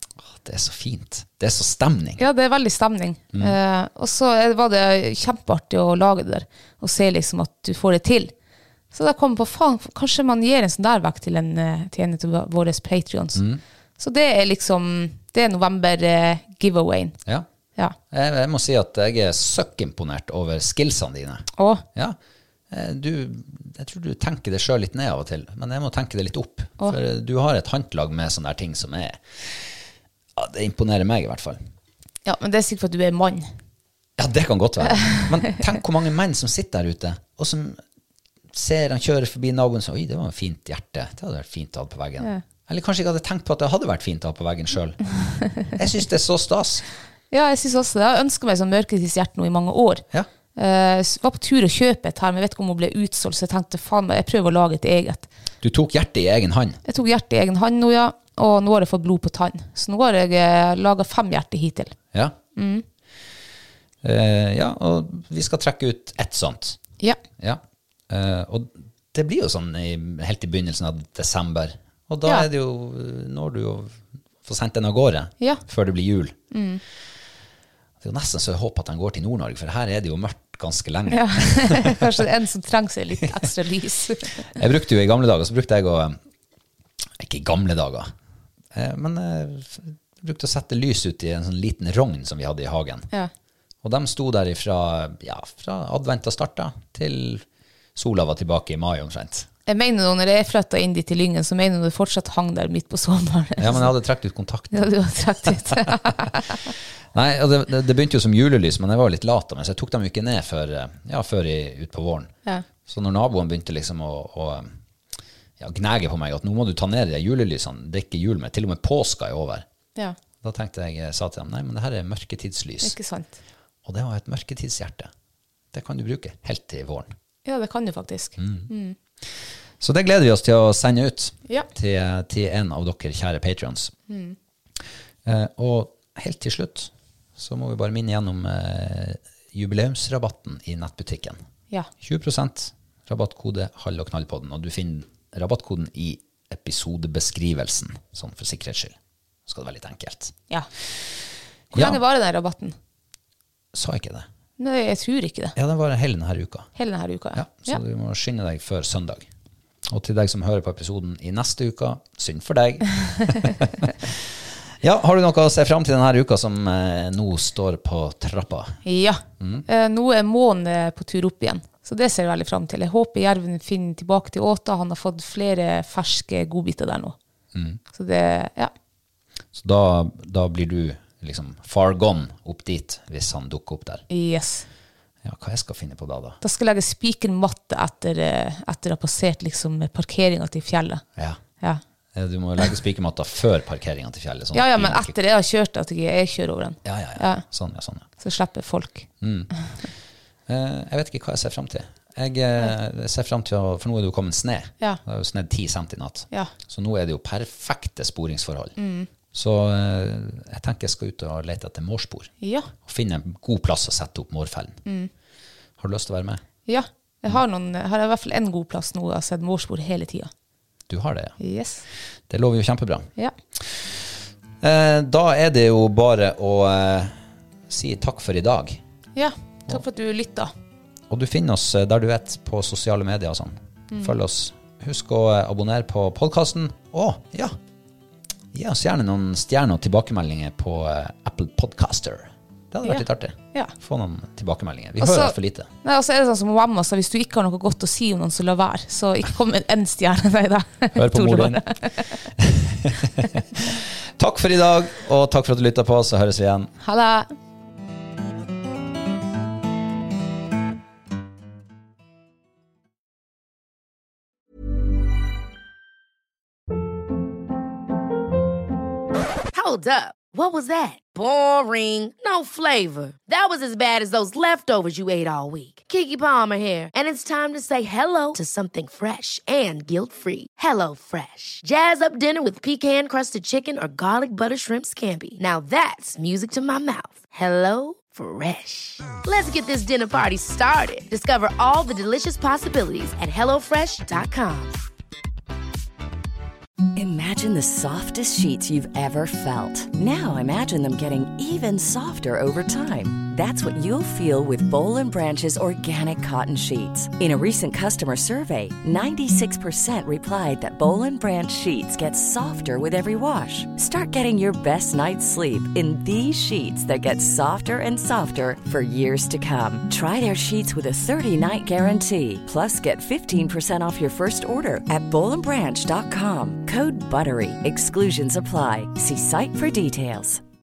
Åh, Det er så fint. Det er så stemning. Ja, det er veldig stemning. Eh, og så er- var det kjempeartig å lage det der, og se liksom at du får det til. Så da kom jeg på, faen, kanskje man gir en sånn der vekk til en, eh, til en av våre Patreons. Så det er liksom, det er november-giveawayen. Ja. ja. Jeg, jeg må si at jeg er søkkimponert over skillsene dine. Og Ja. Eh, Du, jeg tror du tenker det sjøl litt ned av og til, men jeg må tenke det litt opp. For eh, du har et håndlag med sånne her ting som er ja, Det imponerer meg, i hvert fall. Ja, men det er sikkert for at du er mann. Ja, det kan godt være. Men tenk hvor mange menn som sitter der ute, og som ser han kjører forbi naboen og sier Oi, det var et fint hjerte. Det hadde vært fint å ha på veggen. Eller kanskje ikke hadde tenkt på at det hadde vært fint å ha på veggen sjøl. Jeg syns det er så stas. Ja, jeg synes også det. Jeg ønsker meg sånn mørketidshjerte nå i mange år. Ja. Eh, s- var på tur å kjøpe et her, men jeg vet ikke om hun ble utsolgt, så jeg tenkte faen meg, jeg prøver å lage et eget. Du tok hjertet i egen hånd. Jeg tok hjertet i egen hånd nå, ja, og nå har jeg fått blod på tann. Så nå har jeg eh, laget fem hjerter hittil. Ja. Eh, ja, og vi skal trekke ut ett sånt. Ja. Ja. Eh, og det blir jo sånn i, helt i begynnelsen av desember. Og da Ja. er det jo, når du jo Få sendt den av gårde Ja. Mm. før det blir jul. Det er jo nesten så jeg håper at den går til Nord-Norge, for her er det jo mørkt ganske lenge. Ja. Kanskje det er en som trenger seg litt ekstra lys. Jeg brukte jo i gamle dager, så brukte jeg å Ikke i gamle dager, eh, men eh, f- brukte å sette lys ut i en sånn liten rogn som vi hadde i hagen. Ja. Og de sto der ifra, ja, fra adventa starta til sola var tilbake i mai omtrent. Jeg mener nå, når jeg flytta inn dit i Lyngen, så mener jeg det fortsatt hang der midt på sommeren. Ja, men jeg hadde trukket ut kontakten. Ja, du har trukket ut. Nei, og det, det, det begynte jo som julelys, men jeg var jo litt lat av meg, så jeg tok dem jo ikke ned før, eh, ja, før i, utpå våren. Ja. Så når naboen begynte liksom å, å eh, ja, gnage på meg at nå må du ta ned de julelysene, det er ikke jul mer, til og med påska er over. Ja, Da tenkte jeg, jeg sa til dem, nei, men det her er mørketidslys. ikke sant. Og det var et mørketidshjerte. Det kan du bruke helt til våren. Ja, det kan du faktisk. Så det gleder vi oss til å sende ut Ja. til, til en av dere kjære patrions. Eh, og helt til slutt så må vi bare minne gjennom eh, jubileumsrabatten i nettbutikken. Ja. 20 rabattkode halv og knallpodden, og du finner rabattkoden i episodebeskrivelsen, sånn for sikkerhets skyld. Så skal det være litt enkelt. ja. Hvor Ja. lenge varer den rabatten? Sa jeg ikke det? Nei, jeg tror ikke det. Ja, den varer hele denne uka. Hele denne uka. Ja, så du må skynde deg før søndag. Og til deg som hører på episoden i neste uke, synd for deg. ja, har du noe å se fram til denne uka som eh, nå står på trappa? Ja. Mm. Eh, Nå er månen eh, på tur opp igjen, så det ser jeg veldig fram til. Jeg håper jerven finner tilbake til åta. Han har fått flere ferske godbiter der nå. Mm. Så det, ja. Så da, da blir du liksom far gone opp dit hvis han dukker opp der. Yes. Ja, hva jeg skal finne på da, da? Da skal jeg legge spikermatte etter, eh, etter å ha passert liksom parkeringa til fjellet. Ja. Ja. Eh, Du må jo legge spikermatta før parkeringa til fjellet. sånn ja, at ja, bilen men ikke- etter jeg har kjørt, at jeg, jeg kjører over den. ja, ja, ja. Ja. Sånn, ja, sånn, ja. Så slipper folk. Eh, Jeg vet ikke hva jeg ser fram til. Jeg eh, ser frem til å, For nå er det jo kommet snø. Ja. Det har jo snødd 10 cent i natt. Ja. Så nå er det jo perfekte sporingsforhold. Så eh, jeg tenker jeg skal ut og lete etter mårspor. Ja. Og finne en god plass å sette opp mårfellen. Har du lyst til å være med? ja. Jeg har, noen, jeg har i hvert fall én god plass nå. Jeg har sett mårspor hele tida. Du har det, ja. Yes. Det lover jo kjempebra. Ja. Eh, Da er det jo bare å eh, si takk for i dag. ja. Takk for at du lytta. Og du finner oss eh, der du vet, på sosiale medier og sånn. Følg oss. Husk å eh, abonnere på podkasten. Å, ja! Gi oss gjerne noen stjerner og tilbakemeldinger på eh, Apple Podcaster. Det hadde vært litt artig. Ja. Få noen tilbakemeldinger. Vi Og så- hører for lite. Nei, og så er det sånn som mamma sa, hvis du ikke har noe godt å si om noen, så la være. Så ikke kom med én stjerne. Nei da. Hør på Tuller moren. bare. Takk for i dag, og takk for at du lytta på. Så høres vi igjen. Ha det. Hold up. What was that? Boring. No flavor. That was as bad as those leftovers you ate all week. Kiki Palmer here, and it's time to say hello to something fresh and guilt-free. Hello Fresh. Jazz up dinner with pecan-crusted chicken or garlic butter shrimp scampi. Now that's music to my mouth. Hello Fresh. Let's get this dinner party started. Discover all the delicious possibilities at hellofresh.com. Imagine the softest sheets you've ever felt. Now imagine them getting even softer over time. That's what you'll feel with Bowl and Branch's organic cotton sheets. In a recent customer survey, 96% replied that Bowl and Branch sheets get softer with every wash. Start getting your best night's sleep in these sheets that get softer and softer for years to come. Try their sheets with a 30-night guarantee. Plus, get 15% off your first order at bowlandbranch.com. Code BUTTERY. Exclusions apply. See site for details.